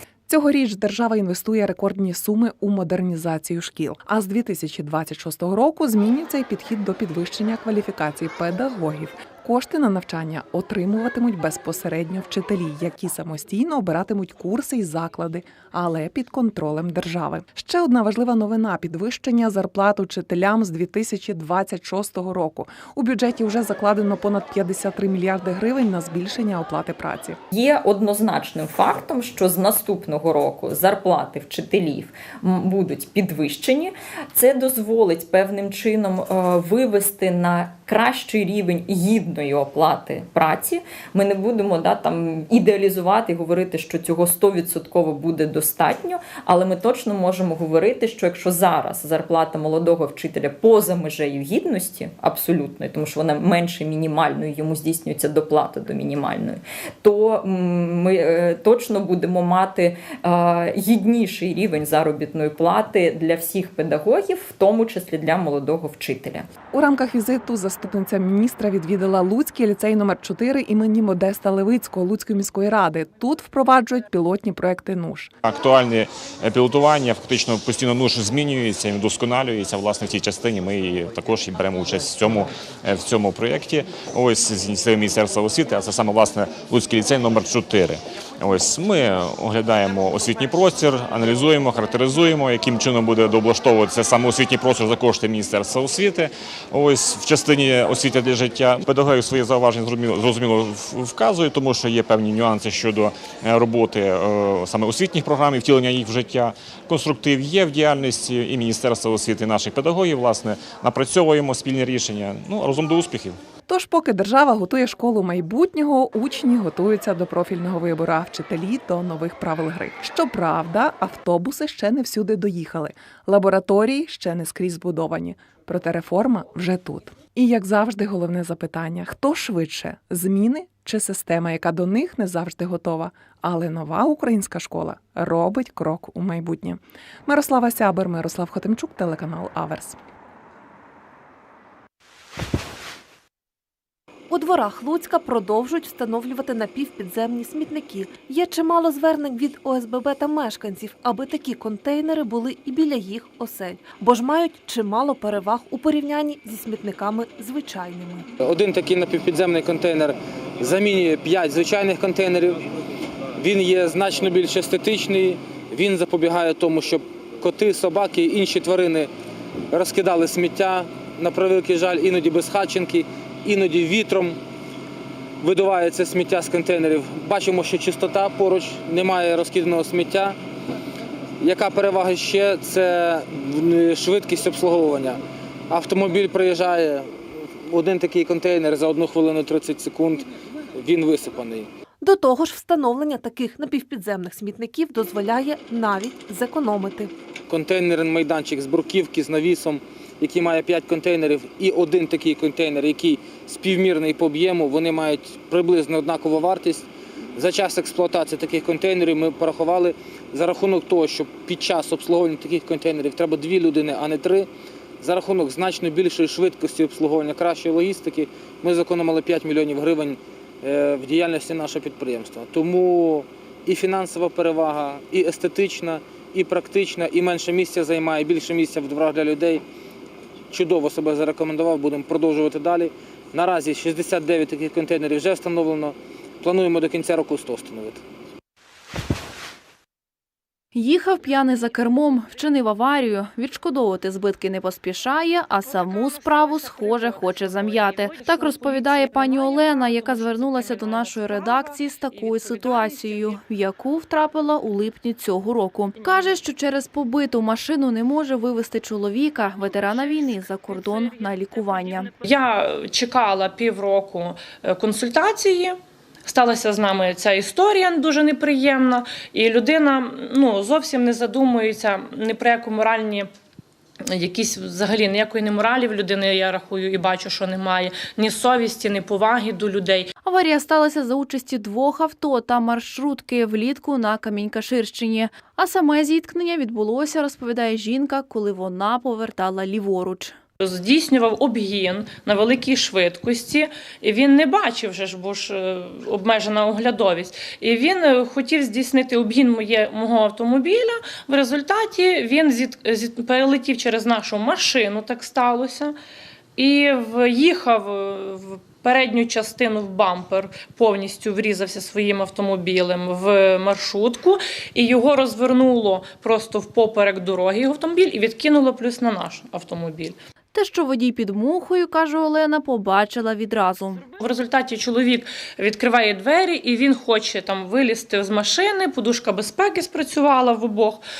Цьогоріч держава інвестує рекордні суми у модернізацію шкіл. А з 2026 року змінюється й підхід до підвищення кваліфікації педагогів. Кошти на навчання отримуватимуть безпосередньо вчителі, які самостійно обиратимуть курси і заклади, але під контролем держави. Ще одна важлива новина підвищення зарплат учителям з 2026 року. У бюджеті вже закладено понад 53 мільярди гривень на збільшення оплати праці. Є однозначним фактом, що з наступного року зарплати вчителів будуть підвищені. Це дозволить певним чином е, вивести на кращий рівень гідної оплати праці. Ми не будемо да, там ідеалізувати і говорити, що цього 100% буде достатньо, але ми точно можемо говорити, що якщо зараз зарплата молодого вчителя поза межею гідності, абсолютної, тому що вона менше мінімальної, йому здійснюється доплата до мінімальної, то ми е, точно будемо мати е, гідніший рівень заробітної плати для всіх педагогів, в тому числі для молодого вчителя. У рамках візиту заступниця міністра відвідала Луцький ліцей номер 4 імені Модеста Левицького Луцької міської ради. Тут впроваджують пілотні проекти НУШ. Актуальне пілотування фактично постійно НУШ змінюється, і вдосконалюється. Власне, в цій частині ми також і беремо участь в цьому е, в цьому проєкті. Ось з ініціативи Міністерства освіти, а це саме власне Луцький ліцей номер 4 Ось ми оглядаємо освітній простір, аналізуємо, характеризуємо, яким чином буде дооблаштовуватися саме освітній простір за кошти Міністерства освіти. Ось в частині освіти для життя педагоги свої зауваження зрозуміло, вказують, тому що є певні нюанси щодо е, роботи е, саме освітніх програм і втілення їх в життя. Конструктив є в діяльності і Міністерства освіти, наших педагогів. Власне, напрацьовуємо спільні рішення. Ну разом до успіхів. Тож, поки держава готує школу майбутнього, учні готуються до профільного вибору, а вчителі до нових правил гри. Щоправда, автобуси ще не всюди доїхали, лабораторії ще не скрізь збудовані. Проте реформа вже тут. І як завжди, головне запитання: хто швидше зміни чи система, яка до них не завжди готова? Але нова українська школа робить крок у майбутнє. Мирослава Сябер, Мирослав Хотимчук, телеканал Аверс. У дворах Луцька продовжують встановлювати напівпідземні смітники. Є чимало звернень від ОСББ та мешканців, аби такі контейнери були і біля їх осель, бо ж мають чимало переваг у порівнянні зі смітниками звичайними. Один такий напівпідземний контейнер замінює 5 звичайних контейнерів. Він є значно більш естетичний. Він запобігає тому, щоб коти, собаки і інші тварини розкидали сміття на превеликий жаль, іноді без хатченки, іноді вітром видуває це сміття з контейнерів. Бачимо, що чистота поруч, немає розкиданого сміття. Яка перевага ще? Це швидкість обслуговування. Автомобіль приїжджає, один такий контейнер за 1 хвилину 30 секунд, він висипаний. До того ж, встановлення таких напівпідземних смітників дозволяє навіть зекономити. Контейнерний майданчик з бруківки, з навісом, який має 5 контейнерів, і один такий контейнер, який співмірний по об'єму, вони мають приблизно однакову вартість. За час експлуатації таких контейнерів ми порахували за рахунок того, що під час обслуговування таких контейнерів треба дві людини, а не три. За рахунок значно більшої швидкості обслуговування, кращої логістики, ми зекономили 5 мільйонів гривень е, в діяльності нашого підприємства. Тому і фінансова перевага, і естетична, і практична, і менше місця займає, більше місця в дворах для людей. Чудово себе зарекомендував, будемо продовжувати далі. Наразі 69 таких контейнерів вже встановлено. Плануємо до кінця року 100 встановити. Їхав п'яний за кермом, вчинив аварію. Відшкодовувати збитки не поспішає, а саму справу, схоже, хоче зам'яти. Так розповідає пані Олена, яка звернулася до нашої редакції з такою ситуацією, в яку втрапила у липні цього року. Каже, що через побиту машину не може вивезти чоловіка, ветерана війни, за кордон на лікування. Я чекала півроку е, консультації. Сталася з нами ця історія дуже неприємна, і людина ну зовсім не задумується ні про яку моральні. Якісь взагалі ніякої не моралі в людини, я рахую і бачу, що немає ні совісті, ні поваги до людей. Аварія сталася за участі двох авто та маршрутки влітку на Камінькаширщині. А саме зіткнення відбулося, розповідає жінка, коли вона повертала ліворуч. Здійснював обгін на великій швидкості, і він не бачив вже ж, бо ж е, обмежена оглядовість. І він е, хотів здійснити обгін моє, мого автомобіля. В результаті він зіт, зіт, перелетів через нашу машину, так сталося, і в'їхав е, в передню частину в бампер, повністю врізався своїм автомобілем в маршрутку, і його розвернуло просто в поперек дороги його автомобіль і відкинуло плюс на наш автомобіль. Те, що водій під мухою, каже Олена, побачила відразу. В результаті чоловік відкриває двері і він хоче там вилізти з машини. Подушка безпеки спрацювала в обох.